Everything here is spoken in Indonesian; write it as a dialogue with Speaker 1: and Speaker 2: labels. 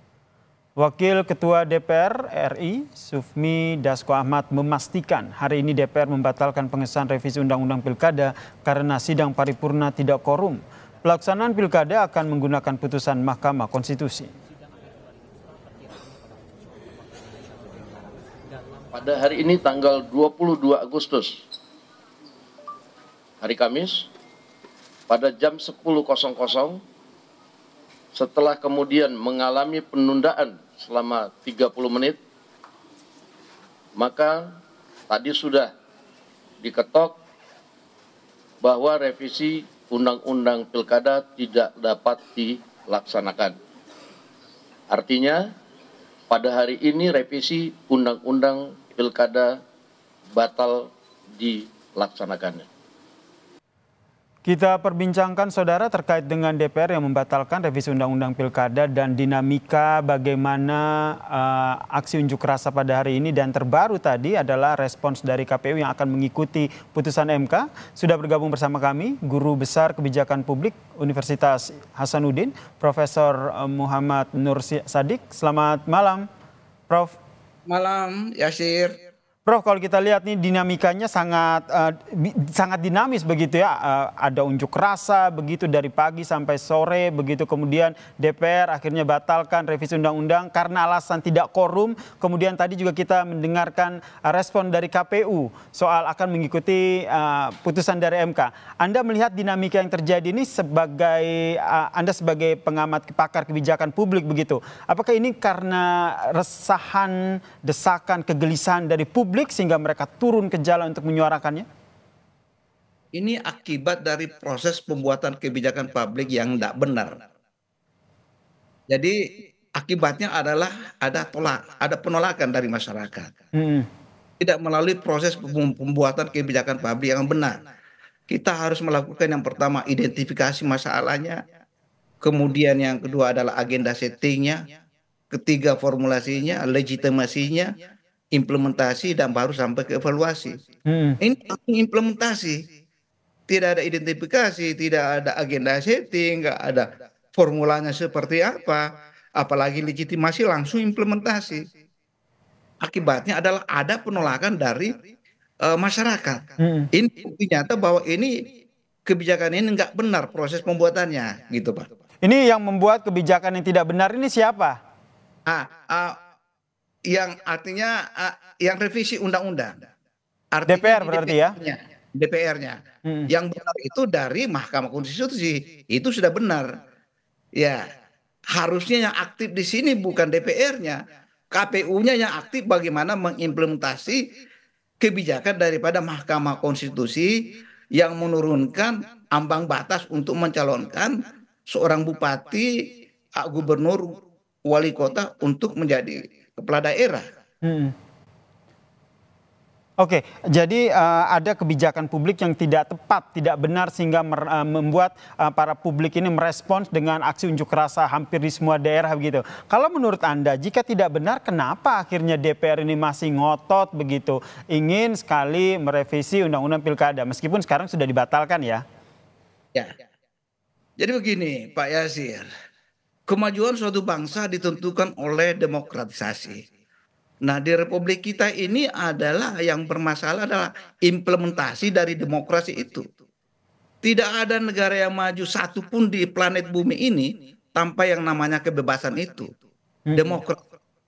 Speaker 1: Wakil Ketua DPR RI, Sufmi Dasko Ahmad memastikan hari ini DPR membatalkan pengesahan revisi Undang-Undang Pilkada karena sidang paripurna tidak korum. Pelaksanaan Pilkada akan menggunakan putusan Mahkamah Konstitusi.
Speaker 2: Pada hari ini tanggal 22 Agustus hari Kamis pada jam 10.00 setelah kemudian mengalami penundaan selama 30 menit maka tadi sudah diketok bahwa revisi undang-undang pilkada tidak dapat dilaksanakan. Artinya pada hari ini revisi undang-undang pilkada batal dilaksanakannya.
Speaker 1: Kita perbincangkan saudara terkait dengan DPR yang membatalkan revisi Undang-Undang Pilkada dan dinamika bagaimana uh, aksi unjuk rasa pada hari ini dan terbaru tadi adalah respons dari KPU yang akan mengikuti putusan MK. Sudah bergabung bersama kami Guru Besar Kebijakan Publik Universitas Hasanuddin, Profesor eh, Muhammad Nur Sadik. Selamat malam, Prof.
Speaker 3: Malam, Yasir.
Speaker 1: Prof, kalau kita lihat nih dinamikanya sangat uh, sangat dinamis begitu ya. Uh, ada unjuk rasa begitu dari pagi sampai sore begitu. Kemudian DPR akhirnya batalkan revisi undang-undang karena alasan tidak korum. Kemudian tadi juga kita mendengarkan uh, respon dari KPU soal akan mengikuti uh, putusan dari MK. Anda melihat dinamika yang terjadi ini sebagai uh, Anda sebagai pengamat pakar kebijakan publik begitu. Apakah ini karena resahan, desakan, kegelisahan dari publik publik sehingga mereka turun ke jalan untuk menyuarakannya?
Speaker 3: Ini akibat dari proses pembuatan kebijakan publik yang tidak benar. Jadi akibatnya adalah ada tolak, ada penolakan dari masyarakat. Hmm. Tidak melalui proses pembuatan kebijakan publik yang benar. Kita harus melakukan yang pertama identifikasi masalahnya, kemudian yang kedua adalah agenda settingnya, ketiga formulasinya, legitimasinya, implementasi dan baru sampai ke evaluasi. Hmm. Ini implementasi. Tidak ada identifikasi, tidak ada agenda setting, nggak ada formulanya seperti apa, apalagi legitimasi langsung implementasi. Akibatnya adalah ada penolakan dari uh, masyarakat. Hmm. Ini nyata bahwa ini kebijakan ini nggak benar proses pembuatannya, gitu pak.
Speaker 1: Ini yang membuat kebijakan yang tidak benar ini siapa?
Speaker 3: Ah, uh, yang artinya uh, yang revisi undang-undang.
Speaker 1: DPR berarti ya?
Speaker 3: DPR-nya. Hmm. Yang benar itu dari Mahkamah Konstitusi. Itu sudah benar. Ya, harusnya yang aktif di sini bukan DPR-nya. KPU-nya yang aktif bagaimana mengimplementasi kebijakan daripada Mahkamah Konstitusi yang menurunkan ambang batas untuk mencalonkan seorang bupati, gubernur, wali kota untuk menjadi kepala daerah. Hmm.
Speaker 1: Oke, jadi uh, ada kebijakan publik yang tidak tepat, tidak benar sehingga mer, uh, membuat uh, para publik ini merespons dengan aksi unjuk rasa hampir di semua daerah begitu. Kalau menurut Anda, jika tidak benar, kenapa akhirnya DPR ini masih ngotot begitu, ingin sekali merevisi Undang-Undang Pilkada, meskipun sekarang sudah dibatalkan ya?
Speaker 3: Ya, jadi begini Pak Yasir, Kemajuan suatu bangsa ditentukan oleh demokratisasi. Nah, di republik kita ini adalah yang bermasalah adalah implementasi dari demokrasi itu. Tidak ada negara yang maju satupun di planet bumi ini tanpa yang namanya kebebasan itu. Hmm. Demokrasi.